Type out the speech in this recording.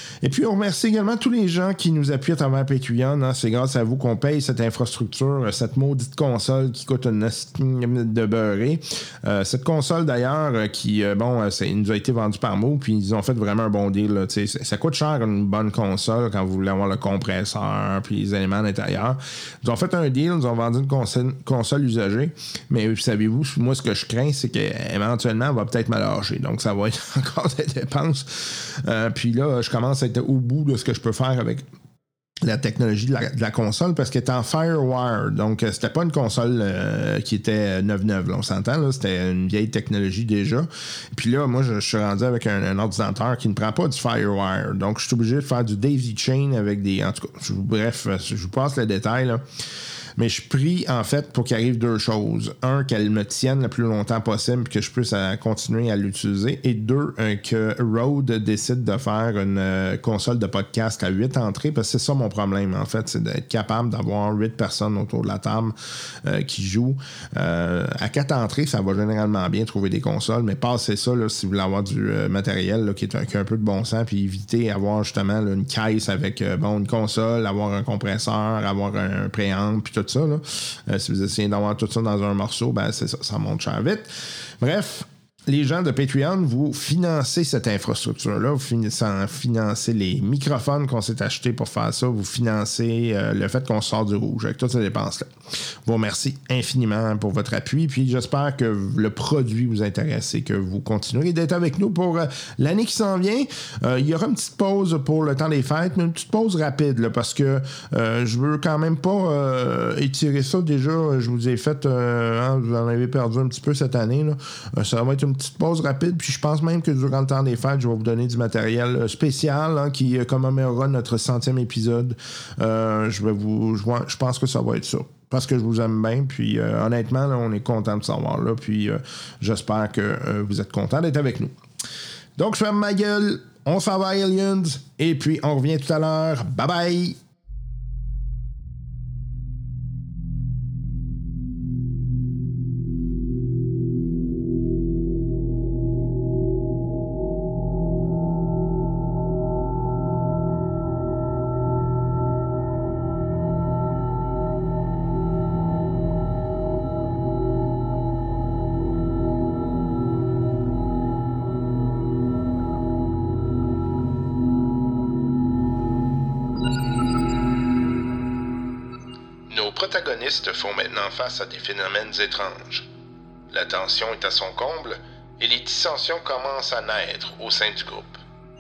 Et puis on remercie également tous les gens qui nous appuient à travers Patreon. hein. C'est grâce à vous qu'on paye cette infrastructure, euh, cette maudite console qui coûte une estime de beurré. Euh, cette console d'ailleurs euh, qui, euh, bon, euh, c'est- nous a été vendue par Mo, puis ils ont fait vraiment un bon deal. là. Tu sais, ça ça coûte cher une bonne console quand vous voulez avoir le compresseur puis les éléments à l'intérieur. Ils ont fait un deal, ils ont vendu une console, console usagée, mais savez-vous, moi ce que je crains, c'est qu'éventuellement, elle va peut-être me lâcher. Donc ça va être encore des dépenses. Euh, puis là, je commence à être au bout de ce que je peux faire avec la technologie de la, de la console parce qu'elle est en FireWire. Donc, euh, c'était pas une console euh, qui était 9.9, là, on s'entend. là, C'était une vieille technologie déjà. Puis là, moi, je, je suis rendu avec un, un ordinateur qui ne prend pas du FireWire. Donc, je suis obligé de faire du Daisy Chain avec des... En tout cas, je vous- bref, euh, je vous passe le détail. là. Mais je prie, en fait, pour qu'il arrive deux choses. Un, qu'elle me tienne le plus longtemps possible puis que je puisse euh, continuer à l'utiliser. Et deux, euh, que Rode décide de faire une euh, console de podcast à huit entrées parce que c'est ça mon problème, en fait. C'est d'être capable d'avoir huit personnes autour de la table euh, qui jouent. Euh, à quatre entrées, ça va généralement bien trouver des consoles, mais passez ça là, si vous voulez avoir du euh, matériel là, qui, est un, qui a un peu de bon sens, puis éviter d'avoir justement là, une caisse avec euh, bon, une console, avoir un compresseur, avoir un, préamble, puis tout ça. là. Euh, si vous essayez d'avoir tout ça dans un morceau, ben c'est ça, ça monte cher vite. Bref. Les gens de Patreon, vous financez cette infrastructure-là, vous finissez en- financez les microphones qu'on s'est achetés pour faire ça, vous financez euh, le fait qu'on sort du rouge avec toutes ces dépenses-là. Je vous remercie infiniment pour votre appui, puis j'espère que le produit vous intéresse et que vous continuerez d'être avec nous pour euh, l'année qui s'en vient. Euh, il y aura une petite pause pour le temps des fêtes, mais une petite pause rapide, là, parce que euh, je veux quand même pas euh, étirer ça déjà. euh, Je vous ai fait, euh, hein, vous en avez perdu un petit peu cette année. là. Euh, ça va être une petite pause rapide, puis je pense même que durant le temps des fêtes, je vais vous donner du matériel euh, spécial hein, qui euh, commémorera notre centième épisode. Euh, je vais vous, je vois- je pense que ça va être ça parce que je vous aime bien. Puis euh, honnêtement, là, on est content de savoir là. Puis euh, j'espère que euh, vous êtes content d'être avec nous. Donc je ferme ma gueule. On s'en va à Aliens. Et puis on revient tout à l'heure. Bye bye. Nos protagonistes font maintenant face à des phénomènes étranges. La tension est à son comble et les dissensions commencent à naître au sein du groupe.